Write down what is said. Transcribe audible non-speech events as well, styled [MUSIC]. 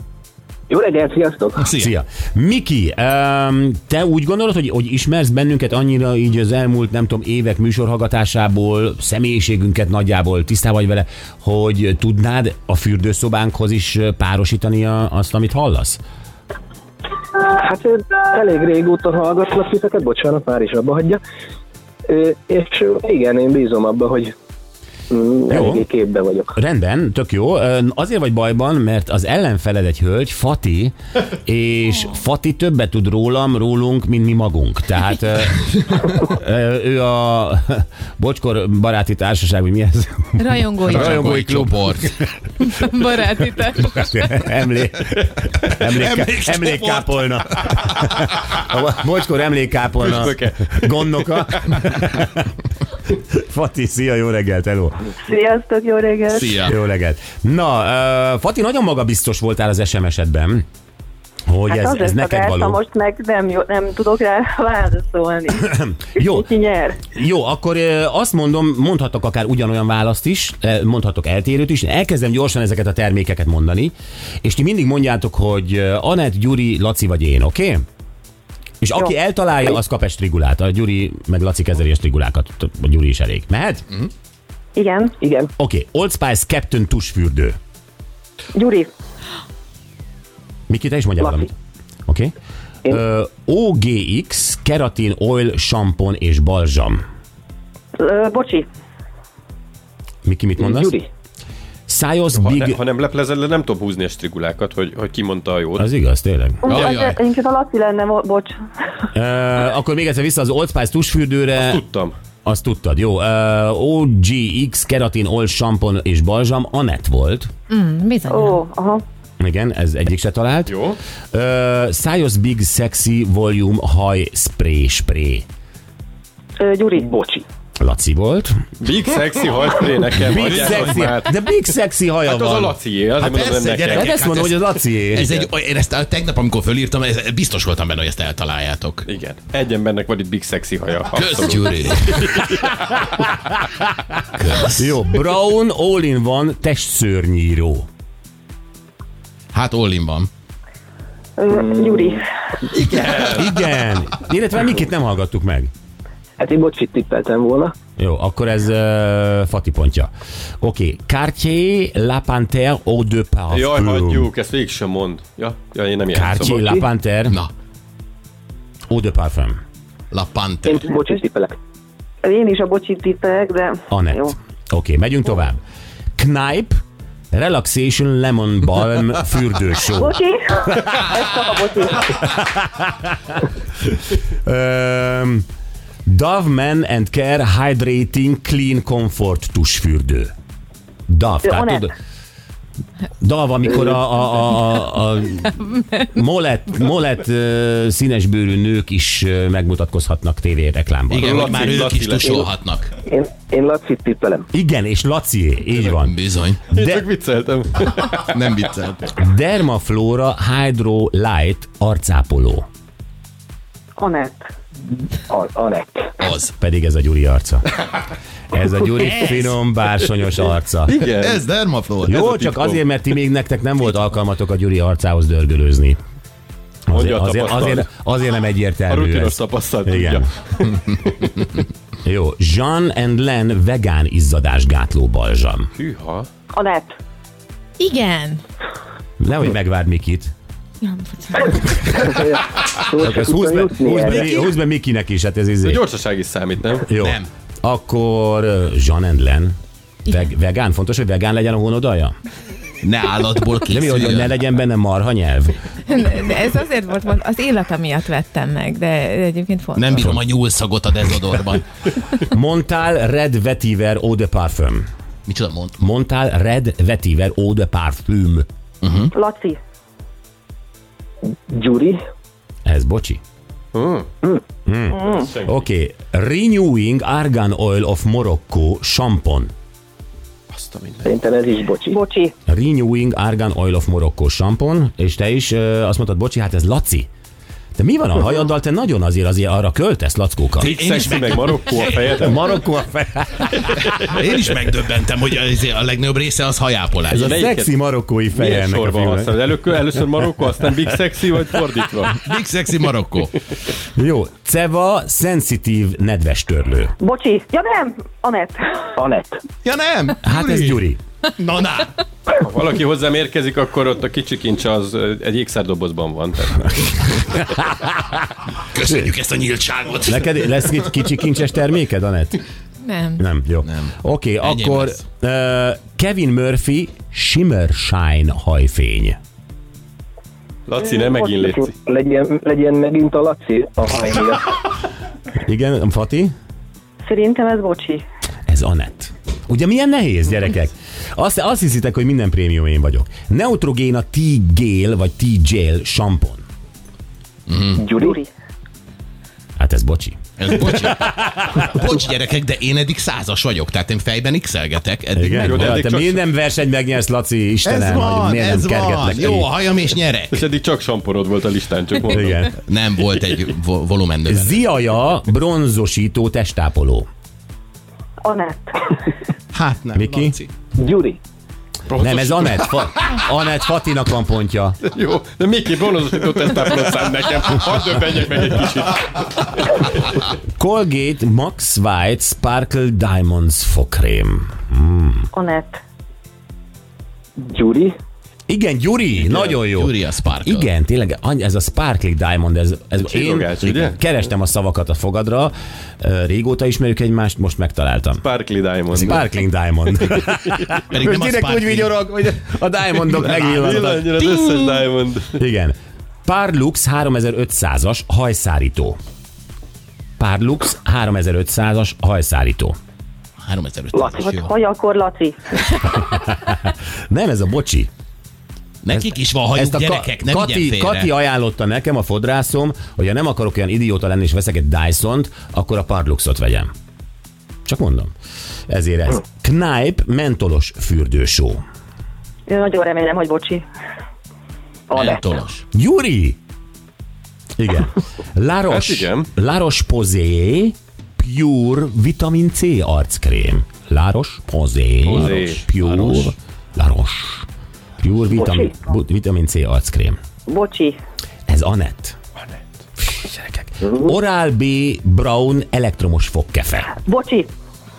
Jó reggelt, sziasztok! Szia. Szia. Miki, um, te úgy gondolod, hogy, hogy ismersz bennünket annyira így az elmúlt, nem tudom, évek műsorhallgatásából, személyiségünket nagyjából tisztá vagy vele, hogy tudnád a fürdőszobánkhoz is párosítani a, azt, amit hallasz? Hát én elég régóta hallgatlak titeket, bocsánat, már is abba hagyja. Ö, És ö, igen, én bízom abba, hogy mm, eléggé képbe vagyok. Rendben, tök jó. Ö, Azért vagy bajban, mert az ellenfeled egy hölgy, Fati, és Fati többet tud rólam, rólunk, mint mi magunk. Tehát ö, ö, ő a [LAUGHS] Bocskor Baráti Társaság, vagy mi ez? Rajongói Rajongói klubort. barátítás. [LAUGHS] Emlék, emlék, Emlékcsoport. emlékkápolna. A [LAUGHS] bocskor emlékkápolna. Püspöke. Gondnoka. Fati, szia, jó reggelt, hello. Sziasztok, jó reggelt! Szia. Jó reggelt. Na, uh, Fati, nagyon magabiztos voltál az SMS-edben, hogy Hát ez, azért ez neked szagáltam, való. most meg nem, jó, nem tudok rá válaszolni. Jó. Ki nyer? Jó, akkor ö, azt mondom, mondhatok akár ugyanolyan választ is, ö, mondhatok eltérőt is. Elkezdem gyorsan ezeket a termékeket mondani, és ti mindig mondjátok, hogy ö, Anett, Gyuri, Laci vagy én, oké? Okay? És aki Jó. eltalálja, az kap egy strigulát. A Gyuri meg Laci kezeli a strigulákat. T- A Gyuri is elég. Mehet? Mhm. Oké. Igen, Igen, Okay. Old Spice Captain Tusfürdő. Gyuri, Miki, te is mondjál Laci. valamit. Oké. Okay. Én. Ö, OGX, keratin, oil, sampon és balzsam. Ö, bocsi, Miki, mit mondasz? Gyuri. Szájosz Ha, Big... ne, ha nem leplezed le, nem tudom húzni a strigulákat, hogy, hogy ki mondta a jót. Az igaz, tényleg. Jaj, az, jaj. inkább a Laci lenne, mo- bocs. Uh, akkor még egyszer vissza az Old Spice tusfürdőre. Azt, tud. Tudtam. azt tudtad, jó. Uh, OGX, keratin, old sampon és balzsam. Anett volt. Bizony. Ó, aha. Igen, ez egyik se talált. Jó. Uh, Szájosz Big Sexy Volume Haj Spray Spray. Ö, Gyuri, Bocsi. Laci volt. Big sexy hajt nekem. Big hagyják sexy, már. de big sexy haja Hát az van. a Lacié, azért mondom, persze, hogy nekem. gyerek. Hát ezt mondom, Hát hogy az Lacié. Ez egy, én ezt a, tegnap, amikor fölírtam, ez, biztos voltam benne, hogy ezt eltaláljátok. Igen. Egy embernek van itt big sexy haja. Kösz, Abszolút. Gyuri. Kösz. Jó, Brown All-in van testszörnyíró. Hát Ollin van. Hmm. Mm. Gyuri. Igen. Illetve Mikit nem hallgattuk meg. Hát én bocsit tippeltem volna. Jó, akkor ez uh, Fati pontja. Oké, okay. Cartier La Panthère Eau de Parfum. Jaj, hagyjuk, ezt végig sem mond. Ja, ja én nem játszom. Cartier La Panthère Na, Eau de Parfum. La Én Panther. bocsit tippelek. Én is a bocsit tippelek, de Anett. jó. Oké, okay, megyünk tovább. Knipe Relaxation Lemon Balm [LAUGHS] fürdősó. Bocsi? Ez csak a bocsi. Um, Dove Men and Care Hydrating Clean Comfort tusfürdő. Dove, Ö, tehát Anett. tudod... Dove, amikor a, a, a, a, a [LAUGHS] molet, molet ö, színesbőrű nők is ö, megmutatkozhatnak tévé reklámban. Igen, hogy Laci, már ők Laci is lesz. tusolhatnak. Én, én Lacit tippelem. Igen, és Lacié, így van. Bizony. Én De- csak vicceltem. Nem viccel. Dermaflora Hydro Light arcápoló. Anett. A- Anett. Az. Pedig ez a Gyuri arca. Ez a Gyuri finom, bársonyos arca. Igen. Ez dermaflór. Jó, a csak titkom. azért, mert ti még nektek nem volt alkalmatok a Gyuri arcához dörgölőzni. Azért, Mondja a azért, tapasztalat. azért, azért nem A egyértelmű rutinos ez. tapasztalt Igen. tudja. Jó, Jean and Len vegán izzadásgátló balzsam. Hűha. Anett. Igen. Nehogy megvárd Mikit. Szóval Ah, Ez csak húzd tudtam be, jutni húzd, be, erre. Mi- húzd be Mikinek is, hát ez A izé. gyorsaság is számít, nem? Jó. Nem. Akkor ö, Jean and Len. Veg, vegán, fontos, hogy vegán legyen a hónodaja? Ne állatból De mi, hogy ne készüljön. legyen benne marha nyelv? De ez azért volt, mag- az illata miatt vettem meg, de egyébként fontos. Nem bírom a nyúlszagot a dezodorban. Montal Red Vetiver Eau de Parfum. Micsoda mond? Montal Red Vetiver Eau de Parfum. Laci. Gyuri. Ez bocsi. Mm. Oké, okay. Renewing Argan Oil of Morocco sampon. Azt a minden. Szerintem ez is bocsi. Bocsi. Renewing Argan Oil of Morocco sampon, és te is ö, azt mondtad, bocsi, hát ez Laci. De mi van a hajaddal? Te nagyon azért azért arra költesz, Lackóka. Big sexy meg Marokkó a fejedem. Marokkó a fe... Hát Én is megdöbbentem, hogy az- a legnagyobb része az hajápolás. Ez a Melyiket? szexi marokkói feje Milyen ennek a sorban filmnek. használod? Elők- Először Marokkó, aztán Big Sexy, vagy fordítva? Big Sexy Marokkó. Jó, Ceva Sensitive nedvestörlő. Bocsi. Ja nem. Anett. Anett. Ja nem? Hát ez Gyuri. Na na. Ha valaki hozzám érkezik, akkor ott a kicsi kincs az ö, egy ékszerdobozban van. Tehát Köszönjük ezt a nyíltságot. Neked lesz ki- kicsi kincses terméked, Anett? Nem. Nem, jó. Nem. Oké, okay, Enyém akkor lesz. uh, Kevin Murphy Shimmer Shine hajfény. Laci, ne megint létszik. Legyen, legyen megint a Laci a haj miatt. [LAUGHS] Igen, Fati? Szerintem ez bocsi. Ez Anett. Ugye milyen nehéz, gyerekek? Azt, azt hiszitek, hogy minden prémium én vagyok. Neutrogéna T-Gél vagy T-Gél sampon. Gyuri. Gyuri. Hát ez bocsi. Ez bocsi. Bocs gyerekek, de én eddig százas vagyok, tehát én fejben x-elgetek. Eddig Igen, Jó, Jó, de eddig te csak- minden versenyt megnyersz, Laci, Ez Istenem, hogy van, miért ez nem van. kergetlek. Jó, a hajam és nyerek. És eddig csak samporod volt a listán, csak mondom. Igen. Nem volt egy vo- volumen növelés. Ziaja bronzosító testápoló. Anett. Hát nem, Miki? Laci. Gyuri. Nem, ez Anett. Fa- Anett Fatinak van pontja. Jó, de Miki, bonozosított ezt táplálszám nekem. Hadd döbbenjek meg egy kicsit. Colgate Max White Sparkle Diamonds fokrém. Anett. Gyuri. Igen, Gyuri, nagyon jó. Gyuri a Sparkle. Igen, tényleg, any- ez a Sparkling Diamond, ez, ez csillogás, ugye? kerestem a szavakat a fogadra, ö, régóta ismerjük egymást, most megtaláltam. Sparkly Diamond. Sparkling Diamond. Pedig Most nem a direkt úgy Sparkling. vigyorog, hogy a Diamondok megillantak. Villannyira, az összes Diamond. Igen. Parlux 3500-as hajszárító. Parlux 3500-as hajszárító. 3500 Hát jó. haja, akkor Laci. Nem ez a bocsi. Nekik is van hajuk, Ezt a gyerekek, Ka- ne vigyen Kati, félre. Kati ajánlotta nekem a fodrászom, hogy ha nem akarok olyan idióta lenni és veszek egy Dyson-t, akkor a Parluxot vegyem. Csak mondom. Ezért ez. Knájp mentolos fürdősó. Én Nagyon remélem, hogy bocsi. Anett. Tolos. Gyuri! [LAUGHS] Igen. Láros, Hát igen. Láros Pozé Pure Vitamin C arckrém. Láros Pozé Pozé. Pure Láros. Láros. Pure vitamin, Bocsi. bu- vitamin C arckrém. Bocsi. Ez Anett. Pff, gyerekek. Oral B Brown elektromos fogkefe. Bocsi.